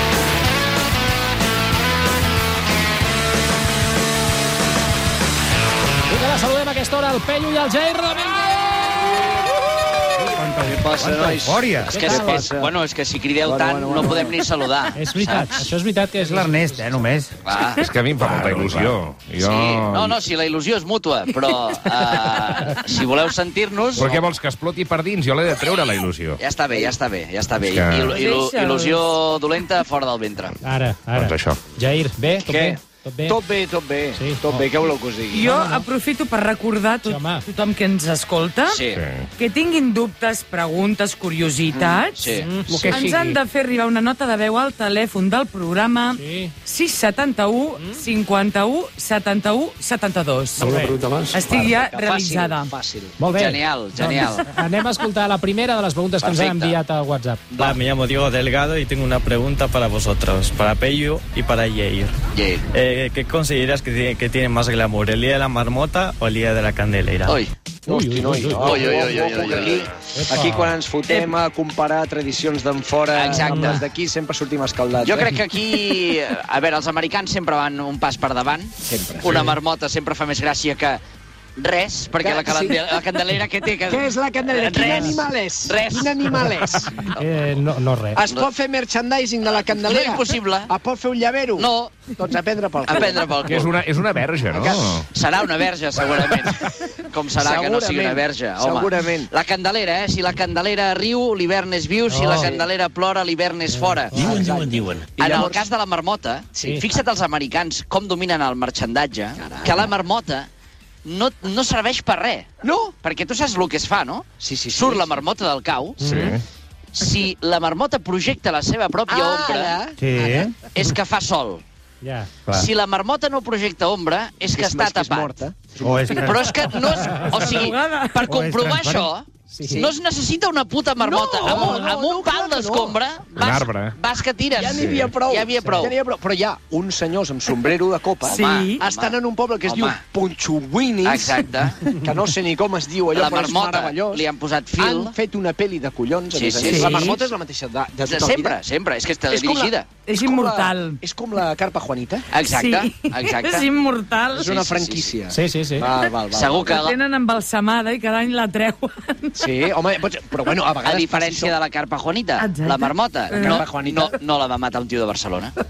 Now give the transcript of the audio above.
Vinga, va, saludem a aquesta hora el Pello i el Jair Ramírez. Què passa, Quanta nois? eufòria. És que, Què és, tal? és, bueno, és que si crideu bueno, tant, bueno, bueno, no podem ni saludar. És veritat, Saps? això és veritat que és... És l'Ernest, eh, només. Va. És que a mi em fa molta il·lusió. Sí, no, no, si la il·lusió és mútua, però uh, si voleu sentir-nos... Però què vols, que exploti per dins? Jo l'he de treure, la il·lusió. Ja està bé, ja està bé, ja està bé. És que- Il, il, il·lusió dolenta fora del ventre. Ara, ara. Doncs això. Jair, bé? Tot Què? bé? Tot bé? Tot bé, tot bé. Sí. Tot bé, què voleu que us digui? Jo aprofito per recordar a Ah. Sí, tot, home. tothom que ens escolta Sí. Sí. que tinguin dubtes, preguntes, curiositats. Sí. Mm, El que Ens sigui. han de fer arribar una nota de veu al telèfon del programa Sí. Mm. 671 51 71 72. Molt bé. Estic ja Que realitzada. Fàcil, fàcil. Molt bé. Genial, genial. Doncs anem a escoltar la primera de les preguntes que ens han Perfecte. enviat a WhatsApp. Hola, me llamo Diego Delgado y tengo una pregunta para vosotros, para Peyu y para Jair. Yeah. Eh, ¿Qué consideras que tiene, que tiene más glamour, el día de la marmota o el día de la candelera? Ui, Hosti, noi. ui, ui. Ui, ui, ui, ui, Ojo, ui, ui, que aquí, ui. aquí quan ens fotem a comparar tradicions d'en fora Exacte. amb les d'aquí, sempre sortim escaldats. eh? jo crec que aquí... A veure, els americans sempre van un pas per davant. Sempre. Una marmota sempre fa més gràcia que res, perquè la, calande- la candelera que té... Que... Què és la candelera? Quin Res. animal és? Res. Quin animal és? Eh, no, no res. Ah. Es pot fer merchandising de la candelera? No, impossible. Es pot fer un llavero? No, Doncs a prendre pel a prendre pel Que és cul. una, Oh. és una verge, no? Serà una verge, segurament. Com serà que no sigui una Segurament, verge, home. segurament. La candelera, eh? Si la candelera riu, l'hivern és viu. Si Oh. la candelera plora, l'hivern és fora. Diuen, diuen, diuen. En el cas de la marmota, Sí. fixa't els americans com dominen el marxandatge, que la marmota no, no serveix per res. No? Perquè tu saps el que es fa, no? Sí, sí, sí. Surt la marmota del cau. Sí. Si la marmota projecta la seva pròpia Ah, Ara. ombra, Sí. és que fa sol. Ja. Si la marmota no projecta ombra, és que És està més que és tapat. morta. O és que... Però és que no és... O sigui, per comprovar això, transparent. Sí. no es necessita una puta marmota. No, amb un, no, amb un pal no, clar que no. d'escombra Un vas, arbre. vas que tires. Ja n'hi havia prou. Ja n'hi havia prou. Ja n'hi havia prou. Però hi ha uns senyors amb sombrero de copa Sí. Home, estan en un poble que es home. diu Ponchuguinis, Exacte. que no sé ni com es diu allò, La però és marmota, meravellós. li han posat fil. Han fet una pel·li de collons. a Sí, més a sí, més. sí. La marmota és la mateixa de, De de tota sempre, la vida. sempre. És que està com la- dirigida. És com la- immortal. És com la carpa Juanita. Exacte, sí. exacte. És immortal. És una Ah, sí, sí. franquícia. Sí, sí, sí. Val, val, val. Segur que La tenen embalsamada i cada any la treuen. Sí, home, pots- però bueno, a a vegades... diferència de la carpa Juanita, Exacte. la marmota, La no, carpa Juanita. no, no la va matar un tio de Barcelona.